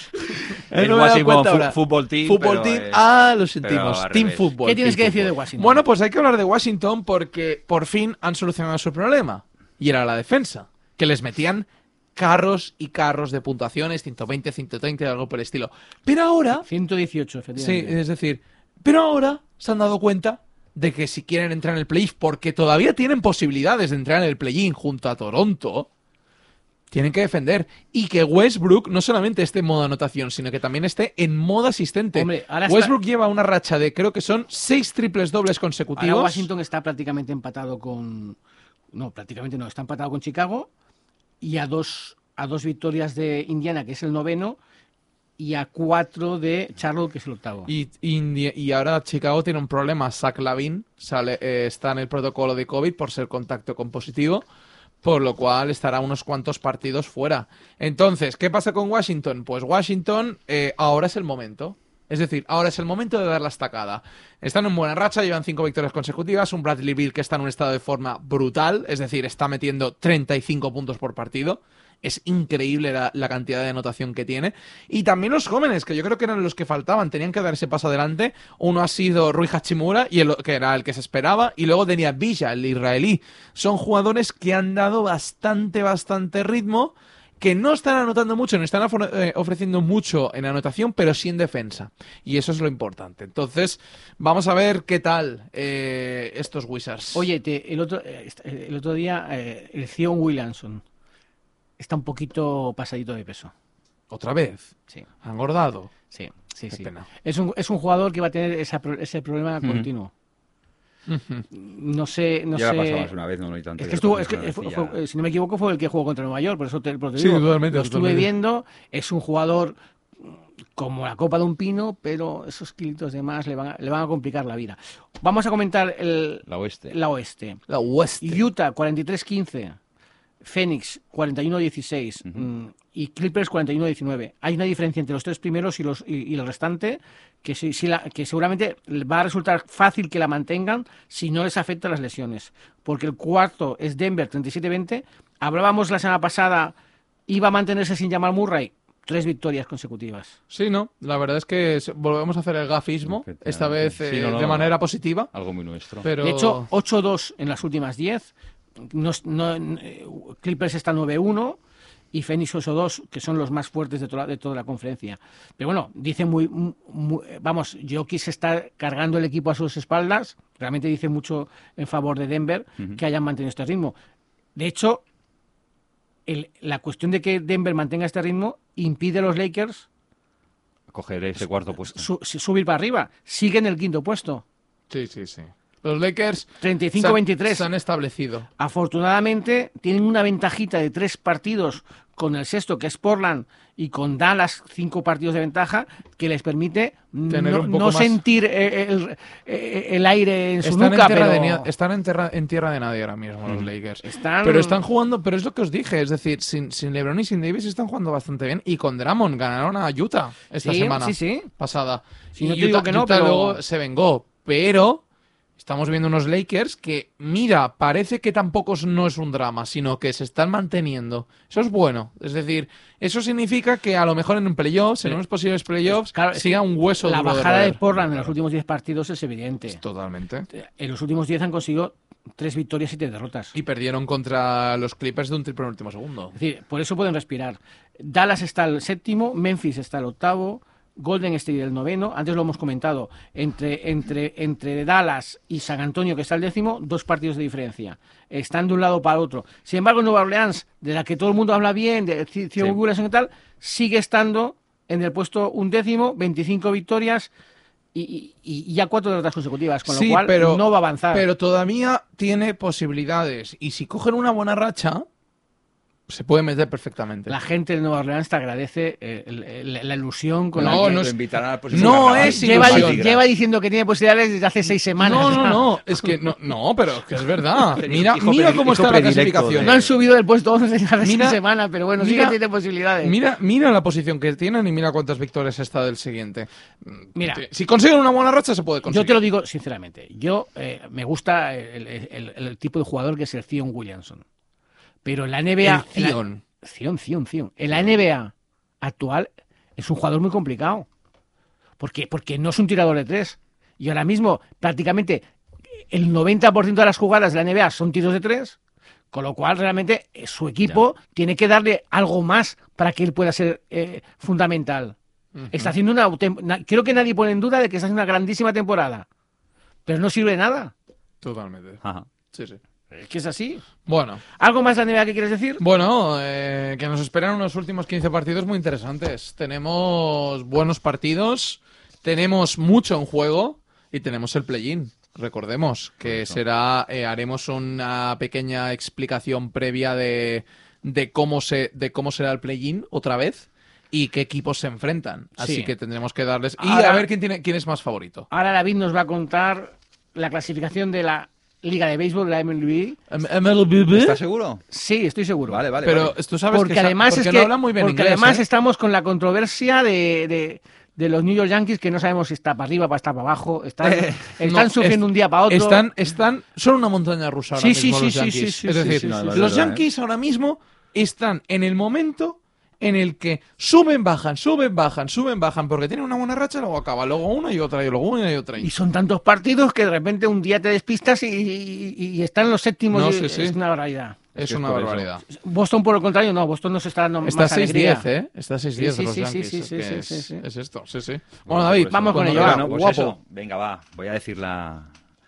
El no me he dado Washington cuenta fu- ahora. Fútbol Team, Fútbol pero Team. es- Ah, lo pero sentimos. al Team revés. Fútbol. ¿Qué tienes Team que decir de fútbol. Washington? Bueno, pues hay que hablar de Washington porque por fin han solucionado su problema. Y era la defensa. Que les metían carros y carros de puntuaciones, 120, 130, algo por el estilo. Pero ahora 118, Sí, efectivamente. es decir, pero ahora se han dado cuenta de que si quieren entrar en el play-in, porque todavía tienen posibilidades de entrar en el play-in junto a Toronto, tienen que defender. Y que Westbrook no solamente esté en modo anotación, sino que también esté en modo asistente. Hombre, ahora está- Westbrook lleva una racha de, creo que son seis triples dobles Ahora consecutivos. Washington está prácticamente empatado con. No, prácticamente no, está empatado con Chicago y a dos, a dos victorias de Indiana, que es el noveno, y a cuatro de Charlotte, que es el octavo. Y, Indi- y ahora Chicago tiene un problema. Zach Lavin sale, eh, está en el protocolo de COVID por ser contacto con positivo, por lo cual estará unos cuantos partidos fuera. Entonces, ¿qué pasa con Washington? Pues Washington eh, ahora es el momento. Es decir, ahora es el momento de dar la estacada. Están en buena racha, llevan cinco victorias consecutivas, un Bradley Bill que está en un estado de forma brutal, es decir, está metiendo 35 puntos por partido. Es increíble la, la cantidad de anotación que tiene. Y también los jóvenes, que yo creo que eran los que faltaban, tenían que dar ese paso adelante. Uno ha sido Rui Hachimura, y el, que era el que se esperaba, y luego tenía Villa, el israelí. Son jugadores que han dado bastante, bastante ritmo, que no están anotando mucho, no están afor- eh, ofreciendo mucho en anotación, pero sí en defensa. Y eso es lo importante. Entonces, vamos a ver qué tal eh, estos Wizards. Oye, te- el, otro, eh, est- eh, el otro día, eh, el Zion Williamson está un poquito pasadito de peso. otra vez. Sí, Han engordado. sí, sí. Qué sí. pena. Es, un, es un jugador que va a tener esa pro- ese problema Ujú. continuo. Ujú. No sé, no ya sé. me ha pasado más una vez, no lo hay tanto. Es ya que estuvo, lo es que conozco fue- desde hace fue- ya- eh, si no me equivoco, fue el que jugó contra Nueva York, por eso te, por eso te Sí, digo. totalmente, Lo estuve totalmente. viendo, es un jugador mm, como la copa de un pino, pero esos kilitos de más le van, a, le van a complicar la vida. Vamos a comentar el, La oeste. la oeste. La West. Utah 43-15, Phoenix 41-16 Ujú. mm, y Clippers 41-19. Hay una diferencia entre los tres primeros y, los, y, y el restante que, sí- sí la- que seguramente va a resultar fácil que la mantengan si no les afectan las lesiones. Porque el cuarto es Denver 37-20. Hablábamos la semana pasada, iba a mantenerse sin llamar Murray. Tres victorias consecutivas. Sí, no, la verdad es que es- volvemos a hacer el gafismo, Efectivamente. esta vez eh, Sí, no, no, de no. manera positiva, Algo muy nuestro. pero... De hecho, 8-2 en las últimas 10. No es- no- eh, Clippers está 9-1 y Phoenix 8-2, que son los más fuertes de toda, de toda la conferencia. Pero bueno, dice muy, muy- Vamos, Jokic se está cargando el equipo a sus espaldas. Realmente dice mucho en favor de Denver que hayan mantenido este ritmo. De hecho, el- la cuestión de que Denver mantenga este ritmo impide a los Lakers Coger ese cuarto puesto. su- subir para arriba. Siguen en el quinto puesto. Sí, sí, sí. Los Lakers se han- 35-23. se han establecido. Afortunadamente tienen una ventajita de tres partidos con el sexto, que es Portland, y con Dallas cinco partidos de ventaja, que les permite Tener no, un poco no más. sentir eh, el, eh, el aire en su Están, nuca, en tierra, pero de, ni- están en, tierra, en tierra de nadie ahora mismo Mm. los Lakers. están- Pero están jugando, pero es lo que os dije, es decir, sin, sin LeBron y sin Davis están jugando bastante bien y con Dramon ganaron a Utah esta Sí, semana sí, sí. pasada. Sí, y no te Utah, digo que no, Utah pero- luego se vengó, pero estamos viendo unos Lakers que, mira, parece que tampoco es- no es un drama, sino que se están manteniendo. Eso es bueno, es decir, eso significa que a lo mejor en un playoffs, en Pero- unos posibles playoffs, Claro, es siga que un hueso La duro de bajada de, roer. Portland en los últimos diez partidos es evidente. Totalmente. En los últimos diez han conseguido tres victorias y tres derrotas. Y perdieron contra los Clippers de un triple en el último segundo. Es decir, por eso pueden respirar. Dallas está el séptimo, Memphis está el octavo, Golden State el noveno. Antes lo hemos comentado, entre, entre, entre Dallas y San Antonio, que está el décimo, dos partidos de diferencia. Están de un lado para otro. Sin embargo, Nueva Orleans, de la que todo el mundo habla bien, de Zion Williamson y tal, sigue estando en el puesto undécimo, 25 victorias y, y- y ya cuatro derrotas consecutivas, con Sí, lo cual pero- no va a avanzar. Pero todavía tiene posibilidades. Y si cogen una buena racha, se puede meter perfectamente. la gente de Nueva Orleans te agradece eh, el- el- la ilusión con No, la que Lo no es- invitarán a la no carnaval. es lleva, ilusión. di- lleva diciendo que tiene posibilidades desde hace seis semanas. no, no, no. Es que no, no, pero es que es verdad. Mira, Hijo mira predi- cómo hijo está la predilecto de- No clasificación. han subido del puesto 11 desde hace Mira- seis semanas, pero bueno, sí mira- que tiene posibilidades. Mira, mira la posición que tienen y mira cuántas victorias está del siguiente. Mira. Si consiguen una buena racha, se puede conseguir. yo te lo digo sinceramente. Yo eh, me gusta el, el- el- el tipo de jugador que es el Zion Williamson. Pero en la NBA. El en la- Zion. Zion, Zion, Zion. En la NBA actual es un jugador muy complicado. ¿Por qué? Porque no es un tirador de tres. Y ahora mismo prácticamente el 90% de las jugadas de la NBA son tiros de tres. Con lo cual realmente eh, su equipo tiene que darle algo más para que él pueda ser eh, fundamental. Ujú. Está haciendo una... autem- na- Creo que nadie pone en duda de que está haciendo una grandísima temporada. Pero no sirve de nada. Totalmente. Ajá. Sí, sí. Es que es así. Bueno, ¿Algo más de la NBA que quieres decir? Bueno, eh, que nos esperan unos últimos 15 partidos muy interesantes. Tenemos buenos partidos, tenemos mucho en juego y tenemos el play-in. Recordemos que será, eh, haremos una pequeña explicación previa de, de cómo se, de cómo será el play-in otra vez. y qué equipos se enfrentan. Así Sí. que tendremos que darles. Y Ahora- a ver quién, tiene, quién es más favorito. Ahora David nos va a contar la clasificación de la Liga de Béisbol, la MLB. ¿Eh? ¿Estás seguro? Sí, estoy seguro. Vale, vale. Pero vale. tú sabes porque que, sa- además porque es no que- habla muy bien porque inglés, además ¿eh? estamos con la controversia de, de- de los New York Yankees que no sabemos si está para arriba, para estar para abajo. Están, Eh, No, están sufriendo es- un día para otro. Están, están, son una montaña rusa ahora Sí, sí, mismo sí, los sí, Yankees. sí, sí, es sí, decir, sí, sí, sí, los sí. verdad, Yankees ahora mismo están en el momento en el que suben, bajan, suben, bajan, suben, bajan, porque tienen una buena racha, luego acaba, luego una y otra, y luego una y otra. Y Y... son tantos partidos que de repente un día te despistas y, y- y están los séptimos. No, y- sí, sí. Es una barbaridad. Es que es una por eso. barbaridad. Boston, por el contrario, no. Boston nos está dando Está más alegría. 6-10, ¿eh? Está 6-10 Sí, sí, los sí, sí, Yankees. sí, sí, que sí, es, sí, sí. es esto, sí, sí. Bueno, David, pues vamos eso. con ello, Bueno, va, no, pues guapo. eso. Venga, va. Voy a decir la.